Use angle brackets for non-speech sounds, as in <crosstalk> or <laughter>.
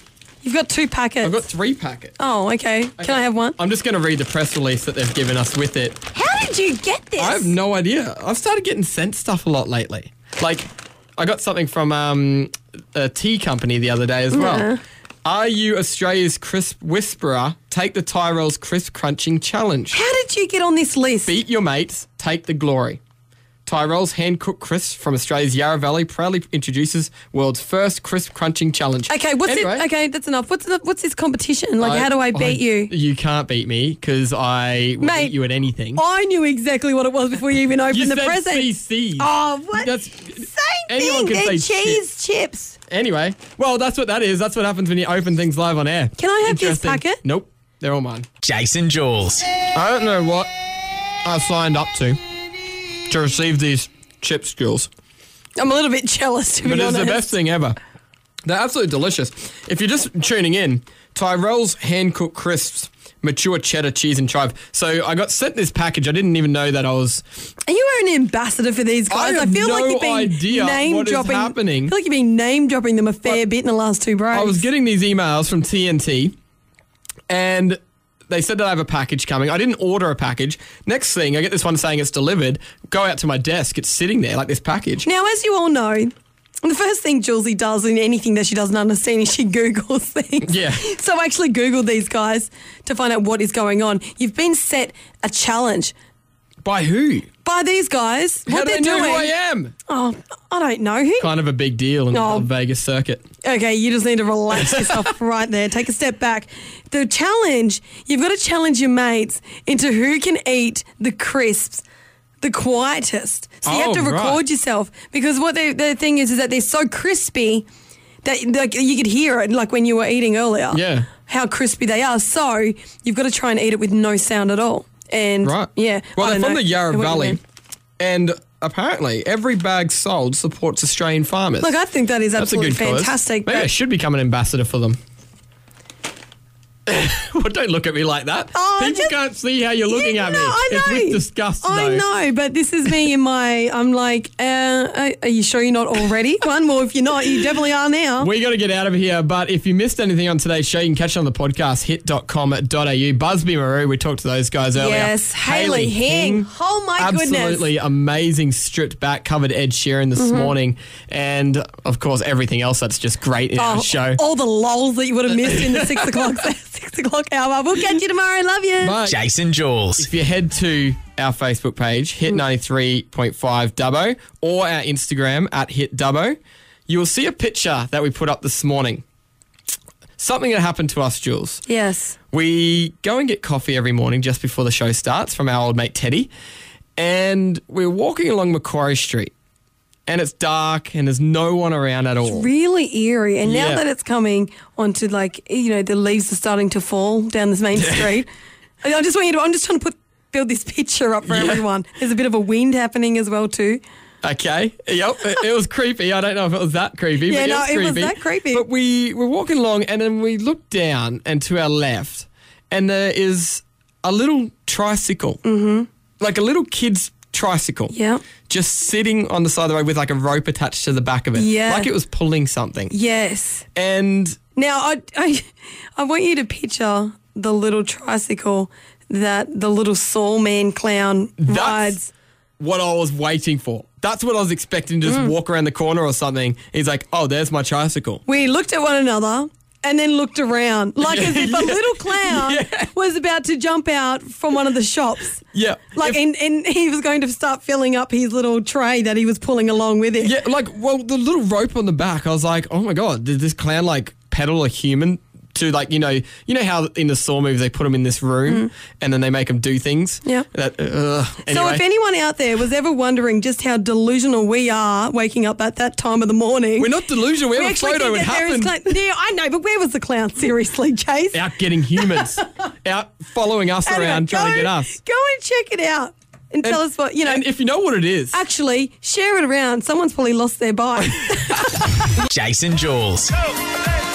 you've got two packets. I've got three packets. oh, okay. Can I have one? I'm just going to read the press release that they've given us with it. How did you get this? I have no idea. I've started getting sent stuff a lot lately. Like, I got something from um, a tea company the other day as well. Yeah. Are you Australia's crisp whisperer? Take the Tyrrell's crisp crunching challenge. How did you get on this list? Beat your mates, take the glory. Tyrrell's hand cooked crisps from Australia's Yarra Valley proudly introduces world's first crisp crunching challenge. Okay, what's Anyway, it? Okay, that's enough. What's the, what's this competition? Like, how do I beat you? You can't beat me because I will Mate, beat you at anything. I knew exactly what it was before you even <laughs> opened you the said present. CC. Oh, what? That's Same anyone thing. can They're say cheese chips. Anyway, well, that's what that is. That's what happens when you open things live on air. Can I have this Interesting. packet? Nope, they're all mine. Jase and Juelz. I don't know what I signed up to to receive these chips, Juelz. I'm a little bit jealous, to be But it's the best thing ever. They're absolutely delicious. If you're just tuning in, Tyrrell's hand cooked crisps, mature cheddar cheese and chive. So I got sent this package. I didn't even know that I was. Are you an ambassador for these guys? I have feel like you've been idea name what is dropping. happening. I feel like you've been name dropping them a fair bit in the last two breaks. I was getting these emails from TNT, and they said that I have a package coming. I didn't order a package. Next thing, I get this one saying it's delivered. Go out to my desk. It's sitting there like this package. Now, as you all know, the first thing Julesy does in anything that she doesn't understand is she Googles <laughs> things. Yeah. So I actually Googled these guys to find out what is going on. You've been set a challenge By who? by these guys. How what do they're they know doing. who I am? Oh, I don't know. Who? Kind of a big deal in the Oh. whole Vegas circuit. Okay, you just need to relax <laughs> yourself right there. Take a step back. The challenge, you've got to challenge your mates into who can eat the crisps the quietest. So you have Oh, to record right. yourself because what they, the thing is is that they're so crispy that like you could hear it like when you were eating earlier. Yeah. How crispy they are. So you've got to try and eat it with no sound at all. And Right. yeah. Well, I they're from know. the Yarra What do you Valley. And apparently, every bag sold supports Australian farmers. Look, I think that is absolutely good cause. fantastic. Maybe I should become an ambassador for them. <laughs> well, don't look at me like that. Oh, People just- can't see how you're looking Yeah, at no, me. I It's know. with disgust, Though. I know, but this is me in my. I'm like, uh, are- are you sure you're not already? <laughs> One more. If you're not, you definitely are now. We got to get out of here, but if you missed anything on today's show, you can catch it on the podcast, hit.com.au. Busby Marou, we talked to those guys earlier. Yes, Haleigh Hing. Oh my goodness. Absolutely amazing, stripped back, covered Ed Sheeran this Mhm. morning. And of course, everything else that's just great in our Oh, show. all the lols that you would have missed in the six o'clock <laughs> six o'clock hour. We'll catch you tomorrow. Love you. But Jase and Juelz. If you head to our Facebook page, hit hmm. 93.5 Dubbo, or our Instagram at hit Dubbo, you will see a picture that we put up this morning. Something that happened to us, Juelz. Yes. We go and get coffee every morning just before the show starts from our old mate Teddy. And we're walking along Macquarie Street. And it's dark and there's no one around at all. It's really eerie. And now Yeah. that it's coming onto like you know the leaves are starting to fall down this main street. I I just want you to. I'm just trying to put build this picture up for Yeah. everyone. There's a bit of a wind happening as well too. Okay. Yep. It, it was creepy. I don't know if it was that creepy. Yeah, but no, it was it creepy. was that creepy. But we were walking along and then we looked down and to our left, and there is a little tricycle, mm-hmm. like a little kid's tricycle. Yeah. Just sitting on the side of the road with like a rope attached to the back of it. Yeah. Like it was pulling something. Yes. And Now, I, I, I want you to picture the little tricycle that the little Saw Man clown That's rides. what I was waiting for. That's what I was expecting to just Mm. walk around the corner or something. He's like, oh, there's my tricycle. We looked at one another and then looked around, like as if a <laughs> little clown was about to jump out from one of the shops. Yeah. Like, and, and he was going to start filling up his little tray that he was pulling along with him. Yeah, like well, the little rope on the back. I was like, oh my god, did this clown like pedal a human to like you know you know how in the Saw movies they put them in this room and then they make them do things. Mm. Yeah. That, uh, So if anyone out there was ever wondering just how delusional we are waking up at that time of the morning. We're not delusional. We have a actually photo. think It that there is happened. clown- yeah, I know, but where was the clown? <laughs> Seriously, Jase? out getting humans, <laughs> out following us Anyway, around trying to get us. Go and check it out and, tell us what, you know. And if you know what it is, Actually, share it around. Someone's probably lost their bike. <laughs> Jase and Juelz.